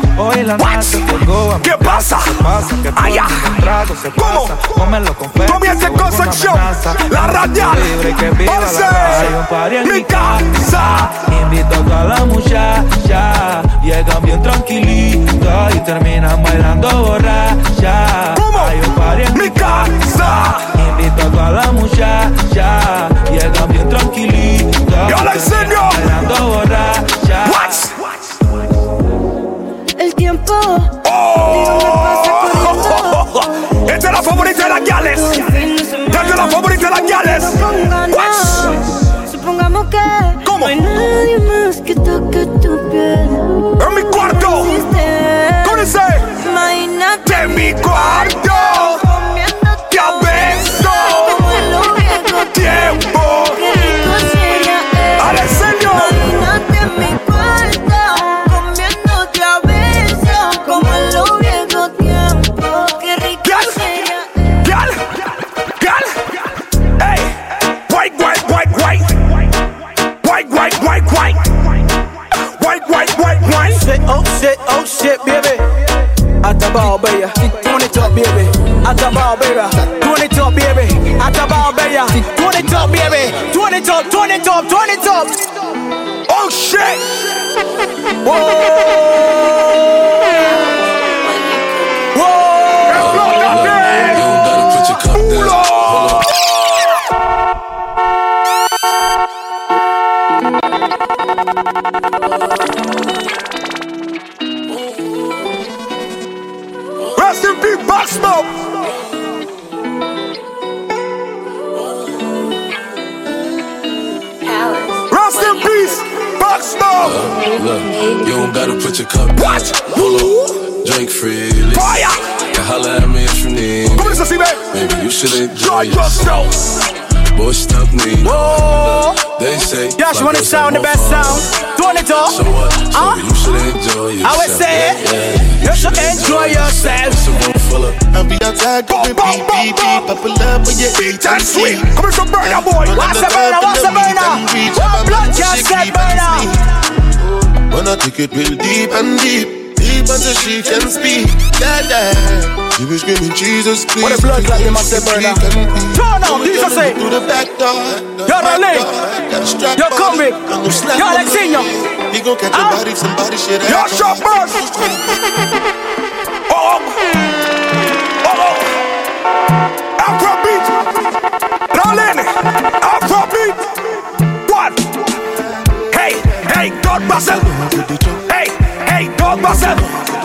Hoy la noche llegó a mi ¿Qué pasa? casa, pasa que Ay, ya. todo el trago se ¿Cómo? pasa. Pónmelo con fe. Comienza con con sección. La radial. Libre que viva la Once. raza. Hay un party en Mi casa. Invito a toda la muchacha, llegan bien tranquilitos y terminan bailando borracha. Hay un party en mi casa. Invito a toda la muchacha, llegan bien tranquilitos. Yo la y enseño. terminan Bailando borracha. El tiempo Oh. Esta es la favorita de las gales. Esta es la favorita de las gales. What? Supongamos que ¿Cómo? no hay nadie más que toque tu piel. En mi cuarto. ¿Cómo dice? Imagínate De mi cuarto. Te abeso. Tiempo. Alessandro. Imagínate en mi cuarto comiéndote a besos como en los viejos tiempos. Qué rico sería Gal. Gal. Hey. White, white, white, white. White, white, white, white. White, white, white, white. Shit, oh shit, oh shit, baby. At the ball, baby. Doing it up, baby. At the ball, baby. Doing it up, baby. At the ball, baby. Doing it up, baby. Doing it up, doing it up, doing it up. Oh shit. Rest in peace, Bugsmoke. Rest in peace, Bugsmoke. Look, you don't gotta put your cup down. Hold up, drink freely. Fire! You holler at me if you need. me. ¿Cómo dice así, ve? Maybe you should enjoy yourself. Boy, stop me. Whoa. They say. Yeah, she wanna black girls sound the have best more sound. Doing it fun. up. So what? So Huh? you should enjoy yourself. I would say, Yeah, yeah. you should enjoy yourself. It's a room full of. I'll be outside doing beep, beep, beep. Pop a love when you eat and sleep. Come here, burner boy. What's the burner? What's the burner? What blood just said burner? When I take it real deep and deep, deep until she can speak. Yeah, yeah. She was screaming, Jesus, please. What the blood like them at the burner? Turn up, Jesus say. Through the back door. You're a link. You're coming. You're Alexinho. He gon' catch your body if somebody shit Yo, shot first. Oh, oh, oh. Afrobeat. Darling, Afrobeat. What? Hey, hey, God bless him. Hey, hey, God bless him.